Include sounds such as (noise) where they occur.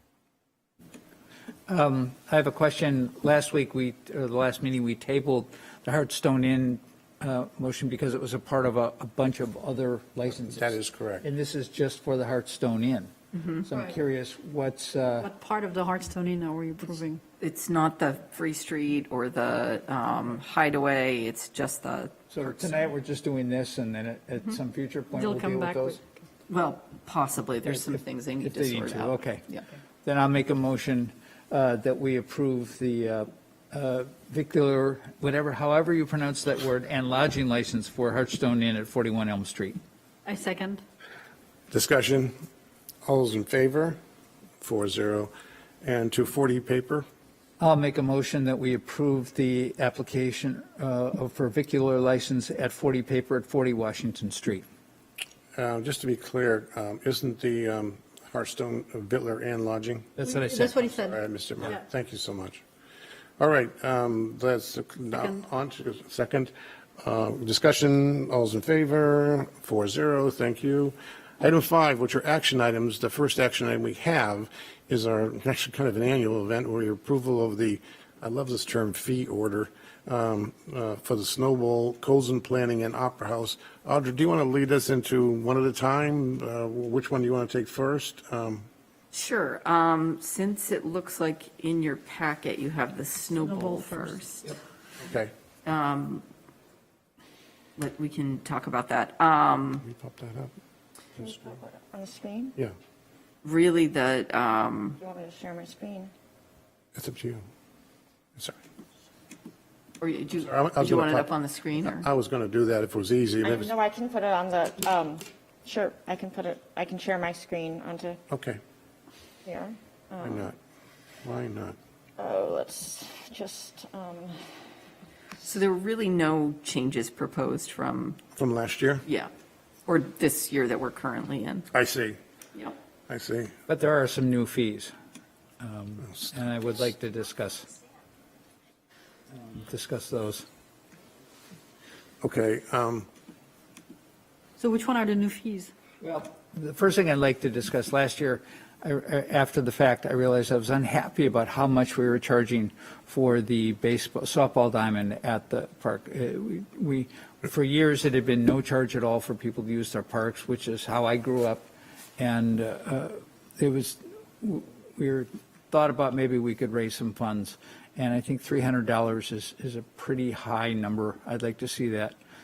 I have a question. Last week, we, or the last meeting, we tabled the Hearthstone Inn uh, motion because it was a part of a a bunch of other licenses. That is correct. And this is just for the Hearthstone Inn. So I'm Mm-hmm. Right. curious, what's, uh, What part of the Hartstone Inn are we approving? It's not the Free Street or the um, Hideaway, it's just the, so tonight, we're just doing this, and then at- at some future point, Mm-hmm. They'll we'll deal come with back those? with, well, possibly, there's some If- things they if need to sort out. Okay. Yeah. Then I'll make a motion uh, that we approve the uh, uh, Vicular, whatever, however you pronounce that word, and lodging license for Hartstone Inn at 41 Elm Street. I second. Discussion, all those in favor, four zero. And to 40 Paper, I'll make a motion that we approve the application uh, for Vicular license at 40 Paper at 40 Washington Street. Uh, Just to be clear, um, isn't the um, Hearthstone Bitler and Lodging? That's what I said. That's what he All right, said. Mr. Yeah. Mark, thank you so much. All right, um, that's, now Second. on to second. Uh, Discussion, all's in favor, four zero, thank you. Item five, which are action items, the first action item we have is our, (laughs) actually kind of an annual event, where your approval of the, I love this term, fee order um, uh, for the Snowball, Colson Planning and Opera House. Audra, do you want to lead us into one at a time? Uh, Which one do you want to take first? Um, Sure, um, since it looks like in your packet, you have the Snowball snowball first. first. Okay, But we can talk about that. Um, can you pop that up? On the screen? Yeah, Really, the, um, Do you want me to share my screen? it's up to you. Sorry. or you- do you I was do you gonna want it pop- up on the screen, or? I was going to do that if it was easy. and I, it was- no, I can put it on the, um, sure, I can put it, I can share my screen onto Okay, here. why not? Why not? Oh, let's just, um, So there were really no changes proposed from, From last year? yeah, or this year that we're currently in. I see, Yep. I see. But there are some new fees, um, and I would like to discuss, um, discuss those. Okay, um, So which one are the new fees? Well, the first thing I'd like to discuss, last year, I- I- after the fact, I realized I was unhappy about how much we were charging for the baseball, softball diamond at the park. Uh, we- We, for years, it had been no charge at all for people to use their parks, which is how I grew up. And uh, it was, we were, thought about maybe we could raise some funds. And I think $300 is, is a pretty high number. I'd like to see that.